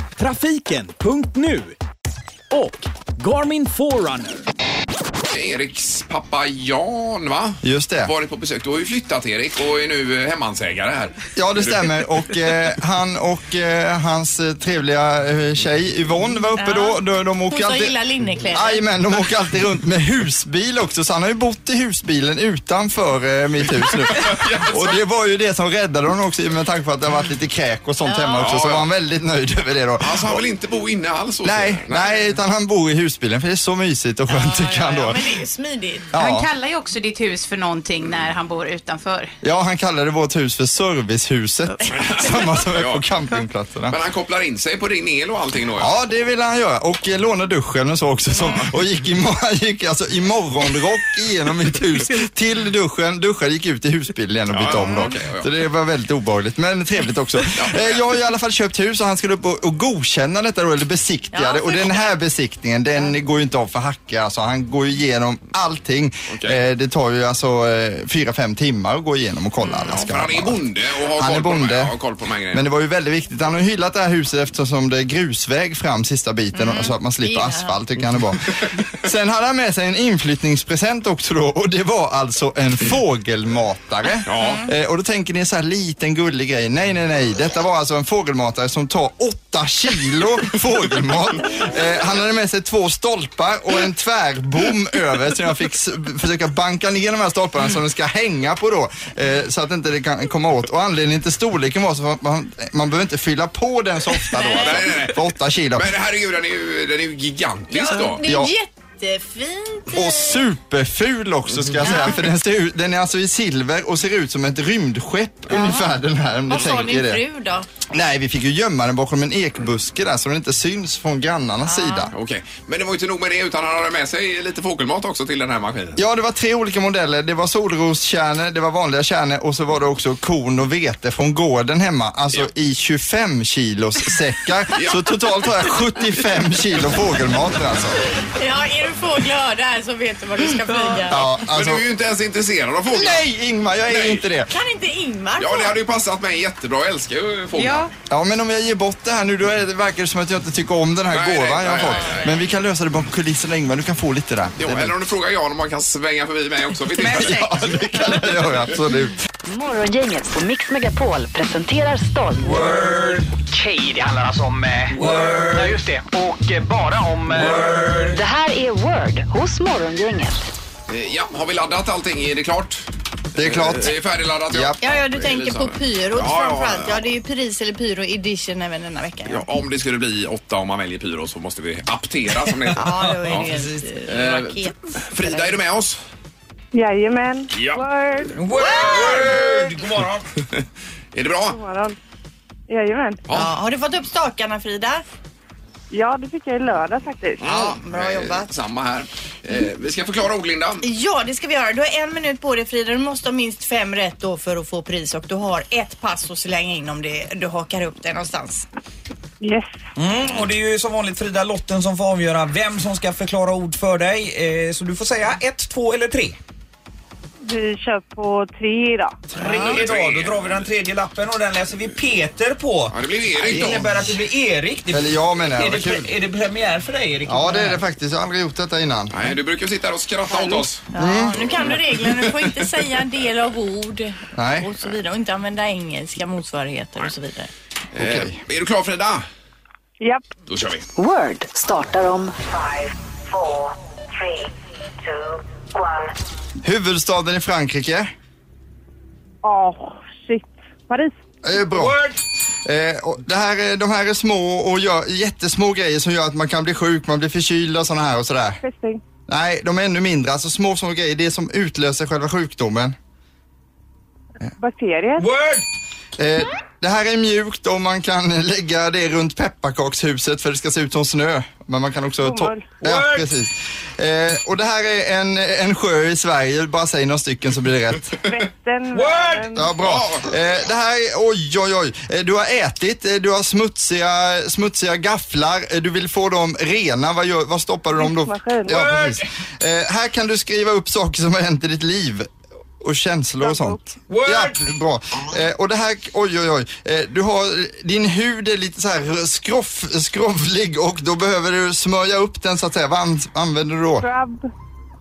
Trafiken.nu och Garmin Forerunner. Eriks pappa Jan, va? Just det. Varit på besök. Du har ju flyttat Erik och är nu eh, hemmansägare här. Ja, det stämmer. Och eh, han och eh, hans eh, trevliga eh, tjej Yvonne var uppe då. De, de Hon åker som alltid... gillar linnekläder. Jajamän, de åker alltid runt med husbil också. Så han har ju bott i husbilen utanför eh, mitt hus nu. Och det var ju det som räddade honom också med tanke på att det har varit lite kräk och sånt hemma också. Så Ja, ja. var han väldigt nöjd över det då. Alltså han vill inte bo inne alls hos Nej, er. nej, utan han bor i husbilen för det är så mysigt och skönt tycker han Ja, då. men det är ju smidigt. Han Ja. kallar ju också ditt hus för någonting när han bor utanför. ja, han kallade vårt hus för servicehuset. Samma som är Ja. på campingplatserna. Men han kopplar in sig på din el och allting då? Ja, det ville han göra. Och eh, låna duschen och så också. Så, och gick i, mo- han gick alltså i morgonrock igenom mitt hus till duschen. Duschade, gick ut i husbilen igen och bytte ja, om då. okej, ja, ja. Så det var väldigt obehagligt, men trevligt också. Eh, Jag har i alla fall köpt hus och han skulle upp och, och godkänna detta då, eller besiktiga Ja, det. Och för- den här besiktningen, den går ju inte av för hacka. Alltså, han går ju igenom allting. Okej. Eh, Det tar ju alltså eh, fyra, fem timmar att gå igenom och kolla alla Mm, För han är skarvar. bonde och har Han koll är på de här, bonde. har koll på de här grejerna. Men det var ju väldigt viktigt. Han har ju hyllat det här huset eftersom det är grusväg fram sista biten och- så att man slipper Ja. asfalt tycker han är bra. Sen hade han med sig en inflyttningspresent också då och det var alltså en fågelmatare. Ja. Eh, och då tänker ni så här liten gullig grej. Nej, nej, nej. Detta var alltså en fågelmatare som tar åtta kilo fågelmat. Eh, han hade med sig två stolpar och en tvärbom över så jag fick s- försöka banka ner de här stolparna som de ska hänga på då. Eh, så att inte det kan komma åt. Och anledningen till storleken var så att man, man behöver inte fylla på den så ofta då. Nej, nej, nej. Alltså, för åtta kilo. Men herregud, den är ju, den är ju gigantisk då. Det är Ja. jättefint. Och superful också ska jag säga. För den, ser ut, den är alltså i silver och ser ut som ett rymdskepp ungefär den här. Om ni Vad sa tänker din er det. fru då? Nej, vi fick ju gömma den bakom en ekbuske där så den inte syns från Ah. grannarnas sida. Okej, men det var ju inte nog med det utan han hade med sig lite fågelmat också till den här maskinen. Ja, det var tre olika modeller. Det var solroskärnor, det var vanliga kärnor och så var det också korn och vete från gården hemma. Alltså Ja. i 25 kilos säckar. Så totalt har jag 75 kilo fågelmat alltså. Ja, är du fågelhörd här så vet du var du ska flyga. Ja, Men alltså. du är ju inte ens intresserad av fåglar. Nej, Ingmar, jag är Nej. inte det. Kan inte Ingmar Ja, det få? hade ju passat mig jättebra. Jag älskar ju fåglar. Ja, Ja, men om jag ger bort det här nu, då är det, verkar det som att jag inte tycker om den här Nej, nej, gåvan jag har nej, fått. nej, nej. Men vi kan lösa det bakom kulisserna, Ingmar. Du kan få lite där. Jo, Det är eller om du frågar Jan om han kan svänga förbi mig också vid men tillfälle. säkert. lugnt. Det kan jag göra, absolut. Morgongänget på Mix Megapol presenterar stolt. Okej, det handlar alltså om... Eh, Ja, just det. Och eh, bara om... Eh, Det här är Word hos Morgongänget. Eh, Ja, har vi laddat allting? Är det klart? Det är klart. Det är färdigladdat. Japp. Ja, ja, Det du är tänker lite på så här. pyrot Ja, ja, framförallt. ja. Ja, det är ju Paris eller Pyro edition även denna veckan. Ja, Ja, om det skulle bli åtta om man väljer pyro så måste vi aptera som det heter. ja då är Ja. det ju Eh, en raket. Frida, är du med oss? Jajamän. Ja. Word. Word! God morgon! är det bra? Morgon. Jajamän. Ja, har du fått upp stakarna Mm. Frida? Ja, det fick jag i lördag faktiskt. Ja, bra Eh, jobbat. Samma här. Eh, vi ska förklara ord, Linda. Ja, det ska vi göra. Du har en minut på dig Frida. Du måste ha minst fem rätt då för att få pris och du har ett pass att slänga in om det, du hakar upp det någonstans. Yes. Mm, och det är ju som vanligt Frida Lotten som får avgöra vem som ska förklara ord för dig. Eh, så du får säga ett, två eller tre. Vi kör på tre idag. Tre idag, då drar vi den tredje lappen och den läser vi Peter på. Ja, det blev Det Erik då. innebär att det blir Erik. Det, Eller jag menar är, jag, det, vad kul. pre- är det premiär för dig Erik? Ja, det är det faktiskt. Jag har aldrig gjort detta innan. Nej, du brukar ju sitta här och skratta åt oss. Ja, nu kan du reglerna. Du får inte säga en del av ord Nej. och så vidare och inte använda engelska motsvarigheter och så vidare. Okej. Eh, är du klar, Frida? Japp. Då kör vi. Word startar om Huvudstaden i Frankrike. Åh, shit. Paris. Eh, bra. Eh, och det här, är- de här är små och gör, jättesmå grejer som gör att man kan bli sjuk, man blir förkyld och sådana här och sådär. Festing. Nej, de är ännu mindre. Alltså små, små grejer. Det är som utlöser själva sjukdomen. Bakterier. Word! Eh, det här är mjukt och man kan lägga det runt pepparkakshuset för det ska se ut som snö. Men man kan också... Bomull. Ja, precis. Eh, och det här är en, en sjö i Sverige. Bara säg några stycken så blir det rätt. Vättern. den Word! världen. Ja, bra. Eh, det här är, oj, oj, oj. Eh, du har ätit, eh, du har smutsiga, smutsiga gafflar, eh, du vill få dem rena. Vad, gör, vad stoppar du dem då? Diskmaskin. Ja, precis. Eh, här kan du skriva upp saker som har hänt i ditt liv och känslor och sånt. Word! Ja, bra. Eh, och det här, oj oj oj. Eh, du har, din hud är lite så här skroff, skrovlig och då behöver du smörja upp den så att säga. Vad an- använder du då? Scrub.